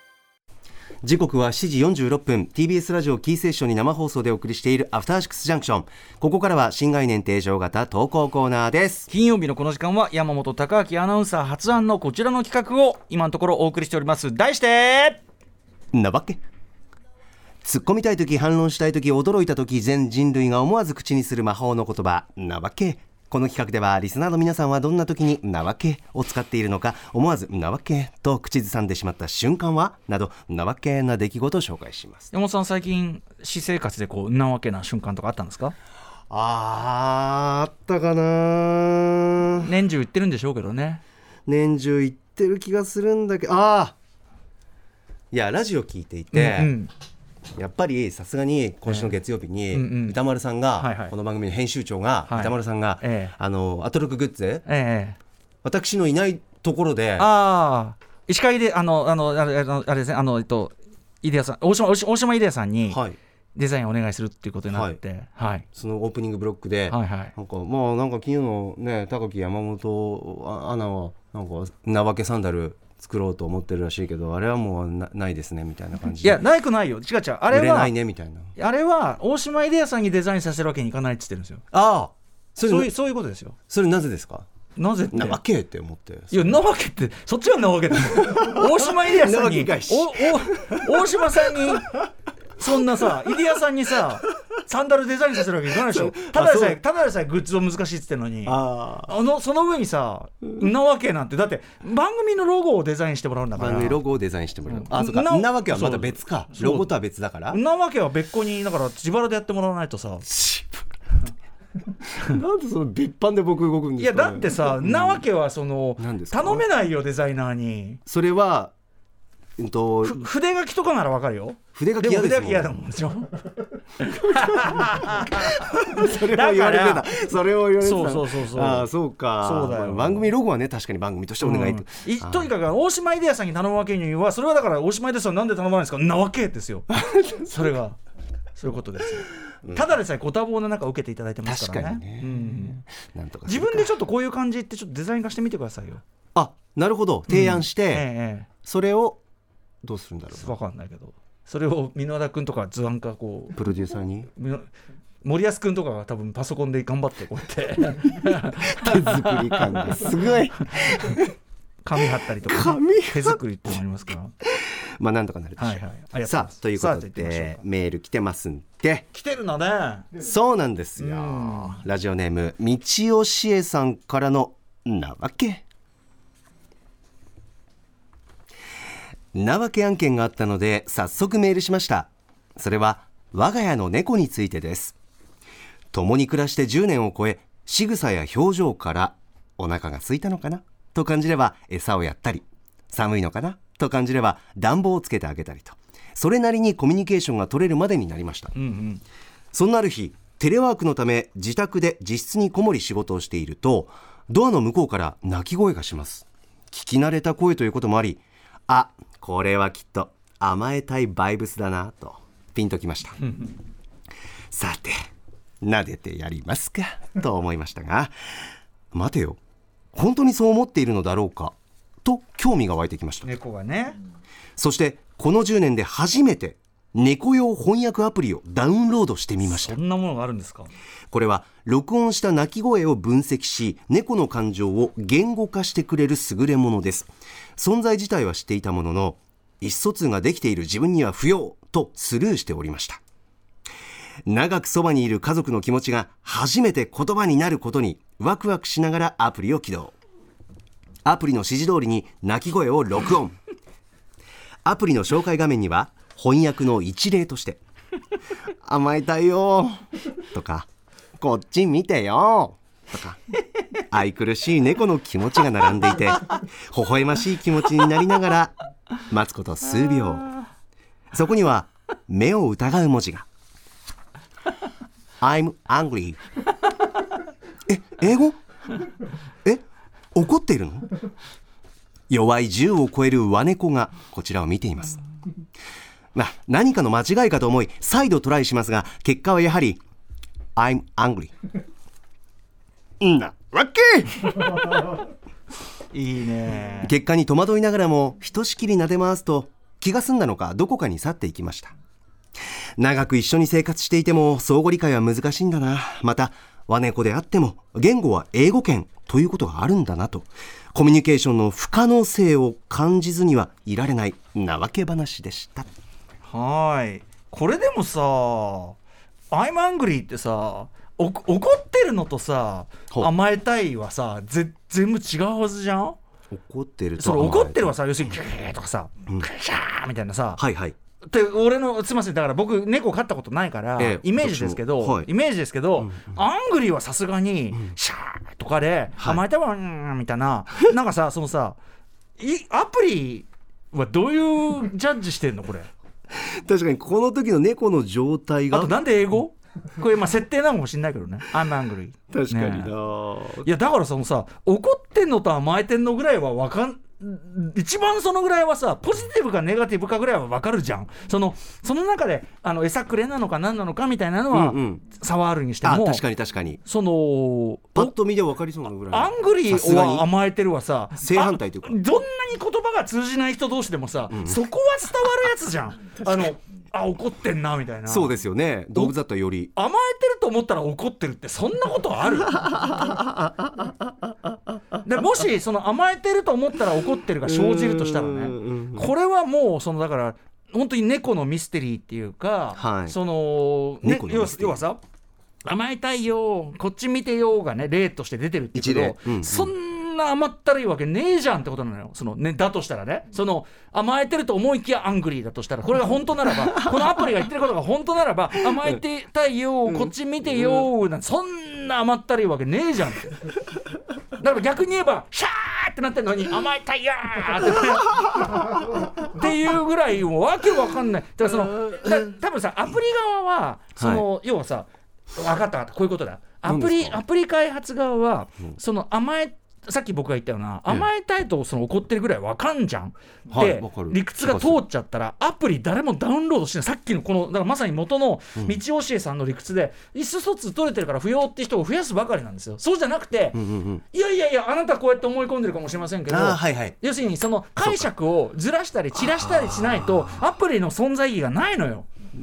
時刻は7時46分 TBS ラジオキーセーションに生放送でお送りしているアフターシックスジャンクションここからは新概念提唱型投稿コーナーです金曜日のこの時間は山本貴明アナウンサー発案のこちらの企画を今のところお送りしております題してなわけ突っ込みたい時反論したい時驚いた時全人類が思わず口にする魔法の言葉なわけこの企画ではリスナーの皆さんはどんな時に「なわけ」を使っているのか思わず「なわけ」と口ずさんでしまった瞬間はなどなわけな出来事を紹介します山本さん最近私生活でこうなわけな瞬間とかあったんですかあーあったかな年中言ってるんでしょうけどね年中行ってる気がするんだけどああいやラジオ聞いていて、うんうんやっぱりさすがに今週の月曜日にうんうん歌丸さんはいはがいこの番組の編集長がはい歌丸さんがええあのアトロックグッズええ私のいないところでああ石川であのあのあれあのあれですねあのえっと入谷さん大島大島大島入谷さんにはいデザインをお願いするっていうことになってはいそのオープニングブロックではいはいなんかまあなんか昨日のね高木山本あアナはなんかなわけサンダル作ろうと思ってるらしいけどあれはもうなないですねみたいな感じいでやないくないよ違う違うあれ売れなはいねみたいなあれは大島入谷さんにデザインさせるわけにいかないって言ってるんですよああそれそういうそういうことですよそれなぜですかなぜってなわけって思っていや、なわけって、そっちがなわけだよ。大島入谷さんになわけかいし、おお大島さんに、そんなさ、入谷さんにさ、サンダルデザインさせるわけにいかないでしょ。ただでさそうえ、ただでさえグッズを難しいって言ってるのに。あああのその上にさ、なわけなんて、だって番組のロゴをデザインしてもらうんだから、番組ロゴをデザインしてもらう、あそうかななわけはまた別かそうロゴとは別だからなわけは別個に、だから自腹でやってもらわないとさ、なんでその別版で僕動くんいや、だってさ、なわけはその何で、すか頼めないよ、デザイナーに。それは、うんと、ふ筆書きとかならわかるよ。筆書きで嫌もですも筆書んき嫌だもんでしょ。 それを言われてだかたそれを言われてたそうそうそうそうああそうかそうだよまあ番組ロゴはね確かに番組としてお願いと、うんいとにかく大島イデアさんに頼むわけにはそれはだから大島イデアさんなんで頼まないんですかんなわけで すよそれがそういうことですよ、ただでさえご多忙な中受けていただいてますからね確かにねうんなんとかす自るか分でちょっとこういう感じってちょっとデザイン化してみてくださいよ、あなるほど提案して、ええそれをどうするんだろう分かんないけどそれを箕輪田君とか図案化こうプロデューサーにみの森保君とかが多分パソコンで頑張ってこう やって手作り感 がすごい紙貼ったりとかね、紙貼っ手作りってのもありますからまあなんとかなるでしょう、はいはいありがとうございますさあということさあじゃあ行ってみましでょうかメール来てますんで来てるのねそうなんですよ、うんラジオネーム道尾しえさんからのなわけなわけ案件があったので早速メールしましたそれは我が家の猫についてです共に暮らして10年を超え仕草や表情からお腹が空いたのかなと感じれば餌をやったり寒いのかなと感じれば暖房をつけてあげたりとそれなりにコミュニケーションが取れるまでになりましたうんうんそんなある日、テレワークのため自宅で自室にこもり仕事をしていると、ドアの向こうから泣き声がします。聞き慣れた声ということもあり、あ、これはきっと甘えたいバイブスだなとピンときました。さて、撫でてやりますかと思いましたが、待てよ、本当にそう思っているのだろうかと興味が湧いてきました。猫がねそして、この10年で初めて猫用翻訳アプリをダウンロードしてみましたそ。んなものがあるんですかこれは録音した鳴き声を分析し猫の感情を言語化してくれる優れものです存在自体は知っていたものの一疎通ができている自分には不要とスルーしておりました長くそばにいる家族の気持ちが初めて言葉になることにワクワクしながらアプリを起動アプリの指示通りに鳴き声を録音アプリの紹介画面には翻訳の一例として甘えたいよとかこっち見てよとか愛くるしい猫の気持ちが並んでいて微笑ましい気持ちになりながら待つこと数秒そこには目を疑う文字が「I'm angry」え英語え怒っているの弱い10を超える和猫がこちらを見ていますまあ、何かの間違いかと思い、再度トライしますが、結果はやはり、I'm angry。なわけいいね結果に戸惑いながらも、ひとしきり撫で回すと、気が済んだのかどこかに去っていきました長く一緒に生活していても相互理解は難しいんだなまた和猫であっても言語は英語圏ということがあるんだなとコミュニケーションの不可能性を感じずにはいられないなわけ話でしたはいこれでもさ「I'm angry」ってさお怒ってるのとさほう甘えたいはさぜ全部違うはずじゃん怒ってるとその怒ってるはさ要するに「ギー」とかさ「んクシャー」みたいなさはいはいで俺のすいませんだから僕猫飼ったことないから、ええイメージですけ私もど、はいイメージですけど、アングリーはさすがに、シャーとかではい甘えたわんみたいななんかさそのさいアプリはどういうジャッジしてんのこれ確かにこの時の猫の状態あがとなんで英語これまあ設定なのかもしれないけどね「I'm angry」確かにねな、いやだからそのさ怒ってんのと甘えてんのぐらいはわかん一番そのぐらいはさポジティブかネガティブかぐらいはわかるじゃんそのその中であの餌くれなのか何なのかみたいなのは、うんうん差はあるにしてあも確かに確かにそのパッと見で分かりそうなぐらいアングリさすーがはに甘えてるはさ正反対というかあどんなに言葉が通じない人同士でもさ、そこは伝わるやつじゃんあのあ怒ってんなみたいなそうですよね動物だったらより甘えてると思ったら怒ってるってそんなことあるでもしその甘えてると思ったら怒ってるが生じるとしたらうんうんうんねこれはもうそのだから本当に猫のミステリーっていうか、はいその、ね猫、の要ミはステリー要はさ甘えたいよこっち見てよがね例として出てるってけ一例ど、うんうんそんな甘ったるいわけねえじゃんってことなのよその、ね、だとしたらねその甘えてると思いきやアングリーだ としたらこれが本当ならばこのアプリが言ってることが本当ならば甘えてたいよこっち見てよなんてそんな甘ったるいわけねえじゃんってだから逆に言えばシャーってなってるのに甘えたいよーってっていうぐらいもうわけわかんないだからそのだ多分さアプリ側はその、要はさ分かった分かったこういうことだア何プでリすかアプリ開発側は、その甘えさっき僕が言ったようなええ甘えたいとその怒ってるぐらいわかんじゃん、はいでわかる理屈が通っちゃったらアプリ誰もダウンロードしてないさっきのこのだからまさに元の道教えさんの理屈で意思疎通取れてるから不要って人を増やすばかりなんですよそうじゃなくて、うんうんうんいやいやいやあなたこうやって思い込んでるかもしれませんけどあーはいはい要するにその解釈をずらしたり散らしたりしないとアプリの存在意義がないのよ